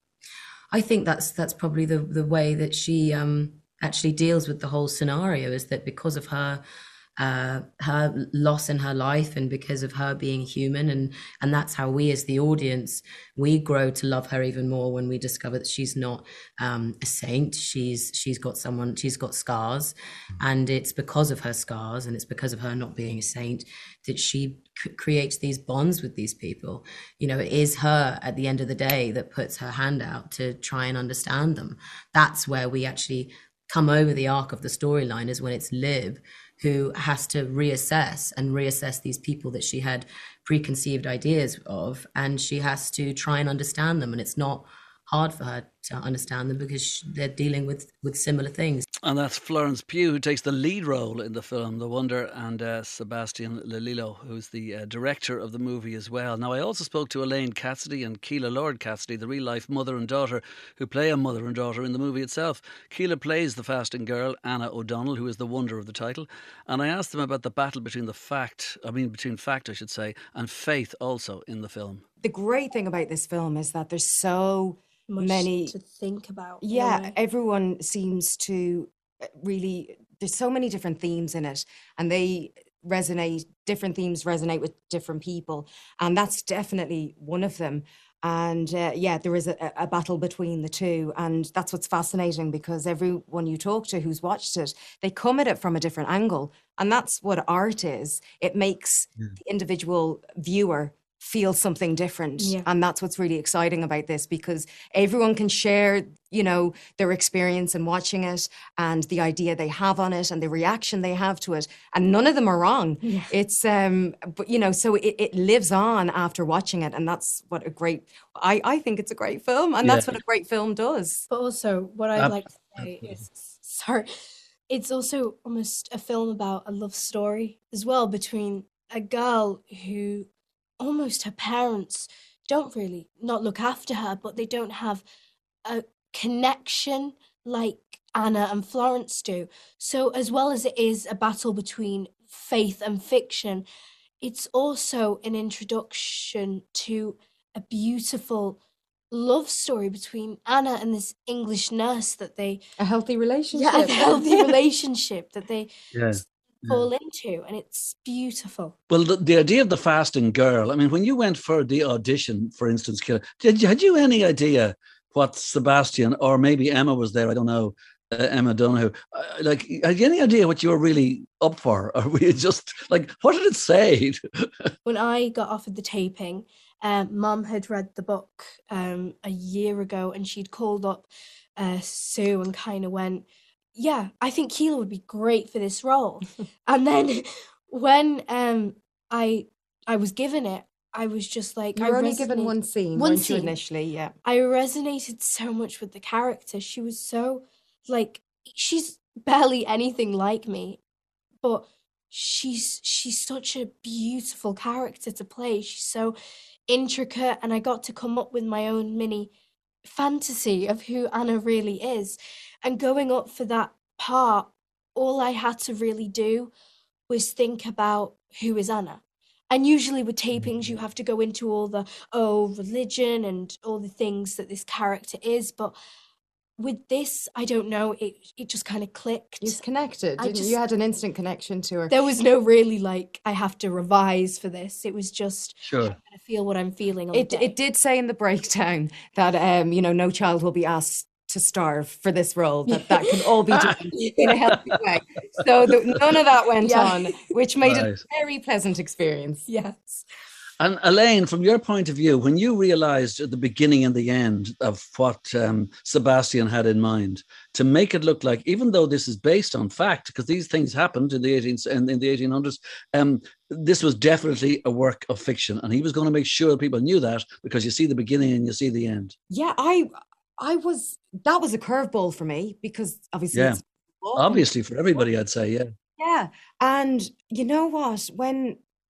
I think that's that's probably the the way that she um, actually deals with the whole scenario is that because of her uh, her loss in her life and because of her being human. And and that's how we as the audience we grow to love her even more when we discover that she's not um, a saint. She's she's got someone she's got scars. And it's because of her scars and it's because of her not being a saint that she c- creates these bonds with these people. You know it is her at the end of the day that puts her hand out to try and understand them. That's where we actually come over the arc of the storyline is when it's Lib who has to reassess and reassess these people that she had preconceived ideas of and she has to try and understand them and it's not hard for her to understand them because they're dealing with with similar things And that's Florence Pugh, who takes the lead role in the film, The Wonder, and uh, Sebastian Lelio, who's the uh, director of the movie as well. Now, I also spoke to Elaine Cassidy and Kíla Lord Cassidy, the real life mother and daughter, who play a mother and daughter in the movie itself. Kíla plays the fasting girl, Anna O'Donnell, who is the wonder of the title. And I asked them about the battle between the fact, I mean, between fact, I should say, and faith also in the film. The great thing about this film is that there's so Much many to think about. yeah way. everyone seems to uh, really there's so many different themes in it and they resonate different themes resonate with different people and that's definitely one of them and uh, yeah there is a, a- a battle between the two and that's what's fascinating because everyone you talk to who's watched it they come at it from a different angle and that's what art is it makes the individual viewer feel something different. Yeah. and that's what's really exciting about this because everyone can share you know their experience in watching it and the idea they have on it and the reaction they have to it. And none of them are wrong. It's um but you know so it, it lives on after watching it. And that's what a great i i think it's a great film. And that's what a great film does. But also, what I'd Ab- like to say is, sorry, it's also almost a film about a love story as well between a girl who almost her parents don't really not look after her, but they don't have a connection like Anna and Florence do. So, as well as it is a battle between faith and fiction, it's also an introduction to a beautiful love story between Anna and this English nurse that they a healthy relationship yeah, a healthy relationship that they Yeah. Fall into, and it's beautiful. Well, the, the idea of the fasting girl, I mean, when you went for the audition, for instance, Kira, did you, had you any idea what Sebastian or maybe Emma was there? I don't know, uh, Emma Donoghue. Uh, like, had you any idea what you were really up for? Or were you just like, what did it say? When I got offered the taping, um, Mum had read the book um, a year ago, and she'd called up uh, Sue and kind of went, "Yeah, I think Kíla would be great for this role." and then when um, I I was given it, I was just like, you I were only given one scene one scene. initially yeah I resonated so much with the character. She was so like she's barely anything like me, but she's she's such a beautiful character to play. She's so intricate and I got to come up with my own mini fantasy of who Anna really is. And going up for that part, all I had to really do was think about who is Anna. And usually with tapings, you have to go into all the oh religion and all the things that this character is. But with this, I don't know. It it just kind of clicked. you connected didn't you? just- you had an instant connection to her There was no really like I have to revise for this. It was just Sure. I feel what I'm feeling. It, it did say in the breakdown that um you know no child will be asked to starve for this role that that can all be done in a healthy way so the, none of that went Yeah. on which made it a very pleasant experience Yes. And Elaine, from your point of view, when you realized at the beginning and the end of what um, Sebastian had in mind to make it look like, even though this is based on fact, because these things happened in the 18th in, in the 1800s, um, this was definitely a work of fiction, and he was going to make sure people knew that because you see the beginning and you see the end. yeah i i was that was a curveball for me because obviously Yeah. Obviously, for everybody, I'd say, yeah. Yeah. And you know what? When